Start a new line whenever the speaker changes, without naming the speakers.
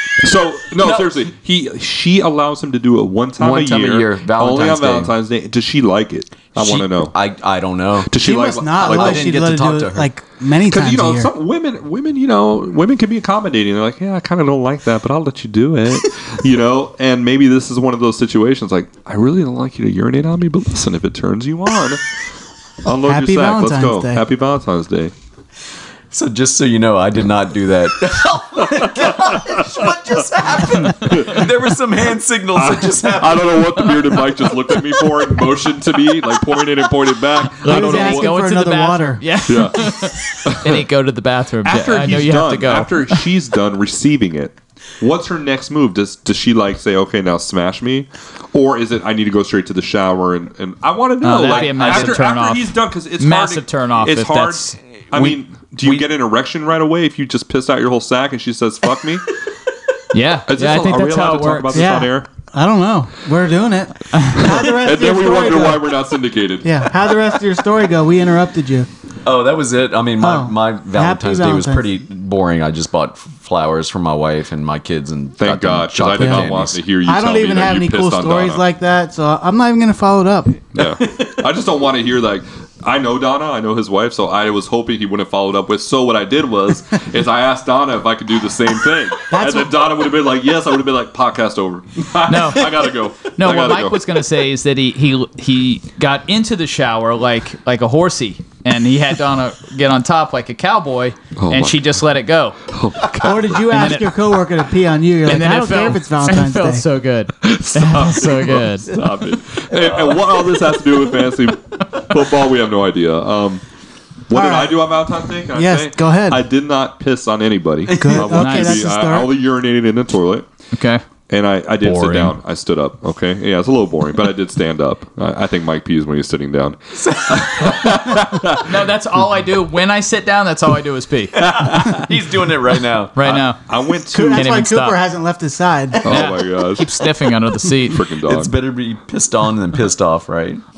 So no, seriously, he she allows him to do it one time,
One
a,
time a
year,
year,
only on
Valentine's Day.
Valentine's Day. Does she like it? I want to know.
I, I don't know.
Does
She must not.
I
Otherwise
didn't
she'd
get
let
to
it
talk
do
to
it,
her.
like many
Because
times
you
a
know,
year.
some women, women, you know, women can be accommodating. They're like, yeah, I kind of don't like that, but I'll let you do it, you know. And maybe this is one of those situations, like, I really don't like you to urinate on me, but listen, if it turns you on, unload
Happy
your sack. Let's go.
Valentine's Day.
Happy Valentine's Day.
So just so you know, I did not do that. oh my gosh! What just happened? there were some hand signals that just happened.
I don't know what the bearded Mike just looked at me for and motioned to me, like pointed and pointed back.
was
I don't know.
asking
What,
for another water.
Yeah,
yeah.
and he go to the bathroom.
After
I know
he's
you
done,
have to go.
after she's done receiving it, What's her next move? Does does she like say, okay, now smash me, or is it I need to go straight to the shower and, and I want to know?
that'd
like,
be a massive
after,
turn
after
off.
he's done because it's
Massive
hard to,
turn off
It's
if
hard.
that's-
I
we-
mean, do you
we-
get an erection right away if you just piss out your whole sack and she says, fuck me?
Yeah,
Is this
yeah. I
all-
think
are we
that's
allowed
how
to
it
talk
works.
about this
Yeah.
on air?
I don't know. We're doing it. How the rest
And
of your
then we
story
wonder
go?
why we're not syndicated.
Yeah. How the rest of your story go? We interrupted you.
Oh, that was it. I mean, my,
Oh.
my
Happy
Valentine's Day was
Valentine's.
pretty boring. I just bought f- flowers for my wife and my kids, and got
Thank
them
God, 'cause I
chocolate
did not
candies.
want to hear you.
I
tell
don't
me
even
that
have
you
any cool
pissed on
stories
Donna.
like that, so I'm not even gonna follow it up.
Yeah. I just don't want to hear like I know Donna, I know his wife, so I was hoping he wouldn't have followed up with. So what I did was is I asked Donna if I could do the same thing, and then Donna would have been like, "Yes," I would have been like, "Podcast over.
No.
I gotta go.
No,
I
what
gotta
Mike
go.
was gonna say is that he he he got into the shower like like a horsey, and he had Donna get on top like a cowboy,
Oh
and
my
she just let it go,
Or did you ask
it-
your coworker to pee on you? You're like,
and then it
I don't care
felt
if it's Valentine's
it felt
Day.
so good, it felt so good.
Stop it. And, and what all this has to do with fantasy football, we have no idea. Um, what
All
did
right.
I do on Valentine's Day? Can I
Yes,
say?
go ahead.
I did not piss on anybody. Good. I, want
Okay,
to
that's
be-
a
I-
start.
I only urinated in the toilet.
Okay,
And I, I did
Boring.
sit down. I stood up. Okay. Yeah, it's a little boring, but I did stand up. I, I think Mike pees when he's sitting down.
no, that's all I do when I sit down. That's all I do is pee right
He's doing it right now.
now.
I went to.
Can't
That's why
even
Cooper
stop.
hasn't left his side.
Oh my gosh.
Keep sniffing under the seat.
Freaking dog.
It's better be pissed on than pissed off, right?